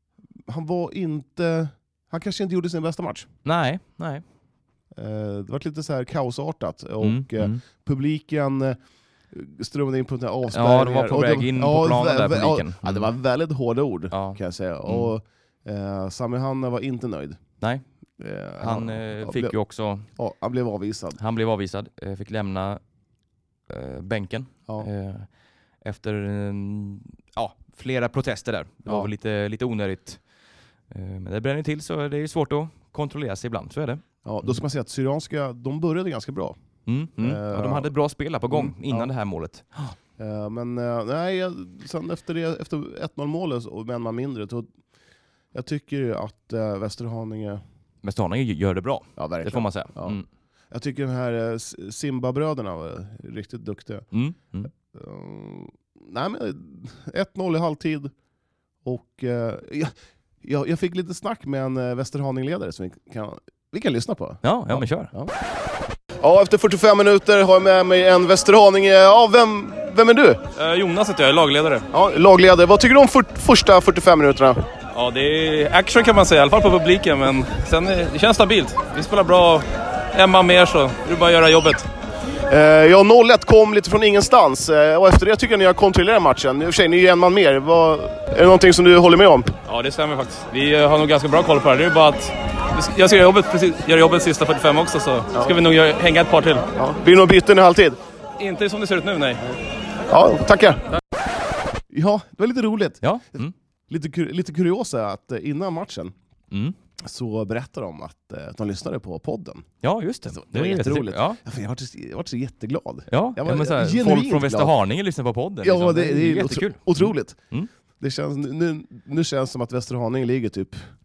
han var inte... Han kanske inte gjorde sin bästa match. Nej, nej. Eh, det var lite så här kaosartat. Och, Mm, eh, mm. Publiken eh, strömade in på den här avspärrningen. Ja, de var på Och väg in på planen där vä- vä- publiken. Ja, det var väldigt hårda ord Ja. kan jag säga. Mm. Och eh, Sami Hanna var inte nöjd. Nej. Eh, Han eh, han fick blev, ju också ja, han blev avvisad. Han blev avvisad, eh, fick lämna eh, bänken Ja. eh, efter eh, ja, flera protester där. Det Ja. var väl lite, lite onödigt. Eh, men det bränner till så det är svårt att kontrollera sig ibland, så är det. Ja, då ska man säga att Syrianska, de började ganska bra. Mm, mm. Eh, ja, de hade ett bra spel här på gång mm, innan ja. det här målet. Eh, men eh, nej, jag- sen efter, det, efter 1-0 målet och med en man mindre, då, jag tycker ju att eh, Västerhaninge, Men Starninge gör det bra, ja det får verkligen. man säga. Ja. Mm. Jag tycker den här eh, S- Simba-bröderna var riktigt duktiga. Mm. Mm. Eh, nej men 1-0 i halvtid. Och eh, jag, jag, jag fick lite snack med en eh, Västerhaning-ledare som vi kan, vi kan lyssna på. Ja, ja, men kör. Ja, efter 45 minuter har jag med mig en Västerhaning. Eh, Ja, vem, vem är du? Eh, Jonas heter jag, är lagledare. Ja, lagledare. Vad tycker du om fyrt- första 45 minuterna? Ja, det är action kan man säga, i alla fall på publiken. Men sen eh, det känns stabilt. Vi spelar bra. En man mer så det är bara att göra jobbet. Eh, ja, 0-1 kom lite från ingenstans eh, och efter det tycker jag ni har kontrollerat matchen. I och för sig, ni är ju en man mer. Vad, är det någonting som du håller med om? Ja, det stämmer faktiskt. Vi eh, har nog ganska bra koll på det här. Det är bara att jag ska göra jobbet, precis, göra jobbet sista 45 också, så ska vi nog göra, hänga ett par till. Blir det någon byten i halvtid? Inte som det ser ut nu, nej. Ja, tackar. Ja, det var lite roligt. Ja. Mm. Lite, kur- lite kuriosa att eh, innan matchen Mm. så berättade de att eh, de lyssnade på podden. ja, just det. Det var jättetrevligt. jätteroligt. Ja, Ja, för Jag var så, jag vart så jätteglad. ja. Jag ja var men så här, genuint folk från glad. Västerhaninge lyssnar på podden. Ja, liksom. det, det är jättekul. otro, otroligt. Mm. Det känns, nu, nu känns det som att Västerhaninge ligger typ